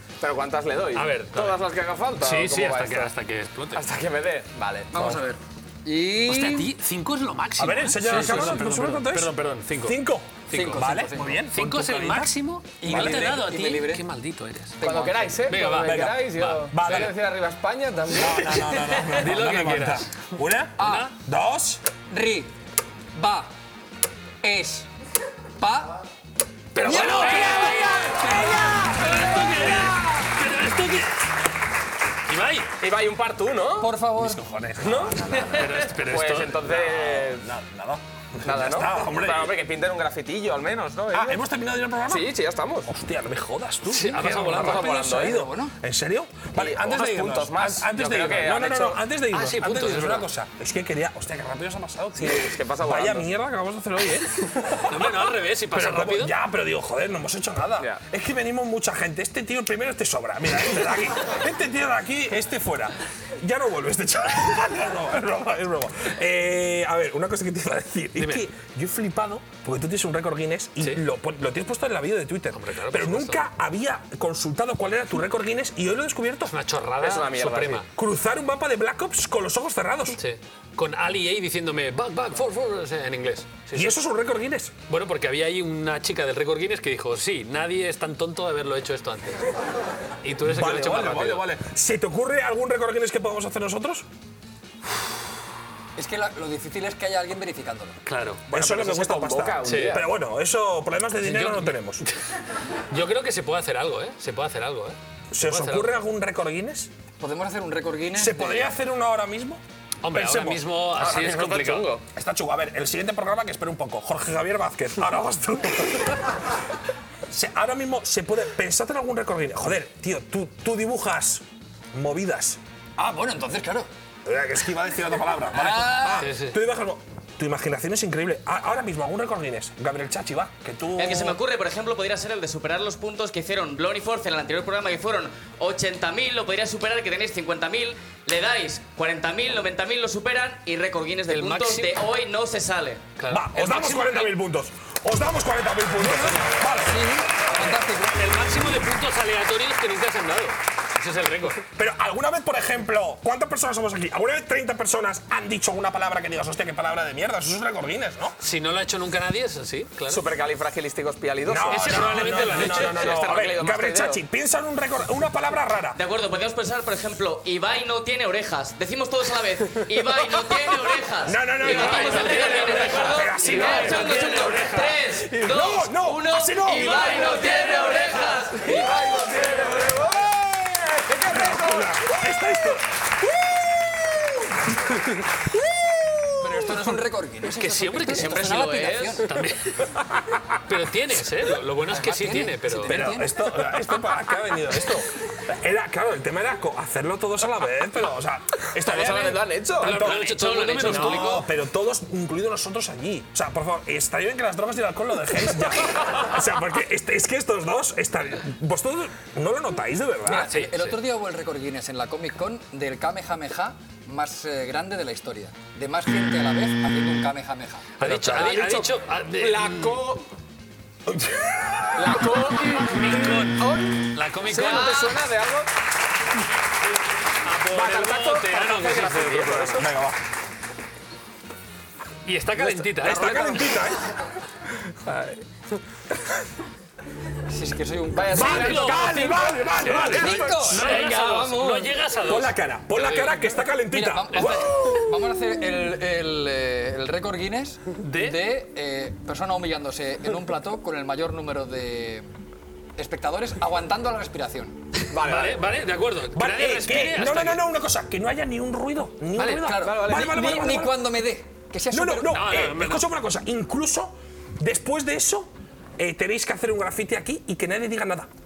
Pero ¿cuántas le doy? A ver, ¿Todas dale. las que haga falta? Sí, ¿o sí, cómo va hasta que, esto? hasta que explote. Hasta que me dé. Vale. Vamos a ver. Y... Hostia, a ti, 5 es lo máximo. A ver, ¿eh? enseña la cámara, perdón, ¿tú sabes perdón, cuánto es? Perdón, perdón, 5. Cinco. Cinco, cinco, ¿Vale? cinco. Muy bien. Cinco con es tu el carita. máximo. Y Vale. no te he dado a Y ti. me libré. Qué maldito eres. Cuando queráis, ¿eh? Venga, Cuando va. me queráis, yo- Va, si hay dale. que decir arriba España también. No, no, no, no, Di lo no, que no me quieras. cuenta. Una, A. dos. Ri. Va. Es. Pa. Pero bueno, ¿Pero esto qué? Ibai. Ibai, un par tú, ¿no? Por favor. ¿No? Pero es- pero pues esto- entonces... nada. Nada, Ya ¿no? está, hombre. Pero, hombre, que pinten un grafitillo al menos, ¿no? ¿Eh? Ah, ¿hemos terminado ya el programa? Sí, sí, ya estamos. Hostia, no me jodas tú. Sí, ha Qué pasado volando, ha rápido pasado se ha volando, ido. ¿eh? Bueno. ¿En serio? Vale, Y antes unos de irnos. puntos más. an- Antes Yo de creo irnos. que No, han no, no, hecho- no, antes de Ah, irnos. sí, antes puntos, de es irnos, una verdad. cosa. Es que quería. Hostia, qué rápido se ha pasado, tío. Sí, es que pasa Vaya volando. mierda que vamos a hacer hoy, ¿eh? Hombre, no, al revés, si pasa Pero cómo- rápido. Ya, pero digo, joder, no hemos hecho nada. Es que venimos mucha gente. Este tío, el primero, este sobra. Mira, este de aquí. Este tío de aquí, este fuera. Ya no vuelve este chaval. No, es broma, es broma. Eh, a ver, una cosa que te iba a decir. Es que yo he flipado porque tú tienes un récord Guinness y lo, pon- lo tienes puesto en la bio de Twitter. por pero supuesto. nunca había consultado cuál era tu récord Guinness y hoy lo he descubierto. Una chorrada Es una mierda, suprema. sí. Cruzar un mapa de Black Ops con los ojos cerrados. Sí. Con Ali A diciéndome back, back, for, for, o sea, en inglés. Sí, Y sí. eso es un récord Guinness. Bueno, porque había ahí una chica del récord Guinness que dijo, sí, nadie es tan tonto de haberlo hecho esto antes. Y tú eres el que lo Vale, ha hecho vale, más vale, rápido. vale. ¿Se te ocurre algún récord Guinness que podamos hacer nosotros? Es que lo, lo difícil es que haya alguien verificándolo. Claro. eso no me cuesta pasta. Sí. Pero bueno, eso, problemas de Sí, dinero yo- no tenemos. Yo creo que se puede hacer algo, ¿eh? Se puede hacer algo, ¿eh? ¿Se os puede hacer ocurre algún récord Guinness? ¿Podemos hacer un récord Guinness? ¿Se de- podría hacer uno ahora mismo? Hombre, ahora mismo así es está complicado. chungo. Está chungo. A ver, el siguiente programa que espero un poco. Jorge Javier Vázquez. Ahora vas tú. Se- ahora mismo se puede. Pensad en algún récord Guinness. Joder, tío, tú, tú dibujas movidas. Ah, bueno, entonces, claro. Eh, Es que iba a decir otra palabra. Vale. Ah. Ah, Sí, sí. Tú dibujas. mo- Tu imaginación es increíble. A- Ahora mismo, algún récord Guinness. Gabriel Chachi, va. Que tú. El que se me ocurre, por ejemplo, podría ser el de superar los puntos que hicieron Blon y Force en el anterior programa, que fueron 80.000, lo podría superar, que tenéis 50.000, le dais 40.000, 90.000 lo superan y récord Guinness de El puntos máximo- de hoy no se sale. Va, os damos 40.000 puntos. Os damos 40.000 puntos. Vale. ¿eh? El máximo de puntos aleatorios que nunca se han dado. Ese es el récord. Pero alguna vez, por ejemplo, ¿cuántas personas somos aquí? ¿Alguna vez 30 personas han dicho una palabra que digas, hostia, qué palabra de mierda? Eso es récord Guinness, ¿no? Si no lo ha hecho nunca nadie, es así, claro. Supercalifragilísticos pialidos. Ese probablemente lo han no, hecho. No, no, no. Este A ver, Gabriel Rogelio Masteideo. Chachi, piensa en un récord, una palabra rara. De acuerdo, podemos pensar, por ejemplo, Ibai no tiene orejas. Decimos todos a la vez, Ibai no tiene orejas. No, no, no, Y no, batimos no el tiene récord Guinness, ¿de acuerdo? Pero así no, Venga, no chungo, tiene chungo. Tres, dos, no, uno. así no. Ibai no tiene orejas. Ibai no tiene orejas. Está esto. Pero esto no es un récord Guinness. Que sí, hombre, que Esto- siempre esto se es una lo es. lapidación. También. Pero tienes, ¿eh? Lo, lo bueno es que Además sí tiene, tiene, pero... Pero esto, esto ¿para qué ha venido esto? Era, claro, el tema era co- hacerlo todos a la vez, pero, o sea, estaría Todos a la bien. vez lo han hecho. Tanto- Lo han hecho todos, lo han hecho, No, público. pero todos, incluidos nosotros allí. O sea, por favor, estaría bien que las drogas y el alcohol lo dejéis ya. O sea, porque es, es que estos dos están. ¿Vosotros no lo notáis de verdad? Mira, Ah, sí, el sí. otro día hubo el récord Guinness en la Comic Con del Kamehameha más eh, grande de la historia. De más gente a la vez haciendo un Kamehameha. Ha dicho, ha, di- ha dicho... ha- de- La co... La co... Con- La Comic ¿Sí? Con... ¿No te suena de algo? Ah, por el Bacaltazo, bote, ah, no, que bacaltazo, se gracias, hace. tío, Venga, va. Y está calentita, ¿eh? Está calentita, ¿eh? Si es que soy un Vaya, Vale, cinco, vale, cinco. vale, vale, vale. Cinco. No llegas a dos, no llegas a dos. Pon la cara, pon la cara que está Mira, calentita. va- vamos, a- vamos a hacer el, el, eh, el récord Guinness de, eh, persona humillándose en un plató con el mayor número de espectadores aguantando la respiración. Vale, Vale, vale. vale, de acuerdo. Que Vale, nadie eh, respire ¿qué? No, hasta no, no, que- no, una cosa, que no haya ni un ruido, ni un Vale, ruido. claro, vale, vale. vale, Ni- vale, ni, vale, vale. cuando me dé. Que sea No, no, súper- no. No, no, eh, no. escucha una cosa. Incluso después de eso, eh, tenéis que hacer un grafite aquí y que nadie diga nada.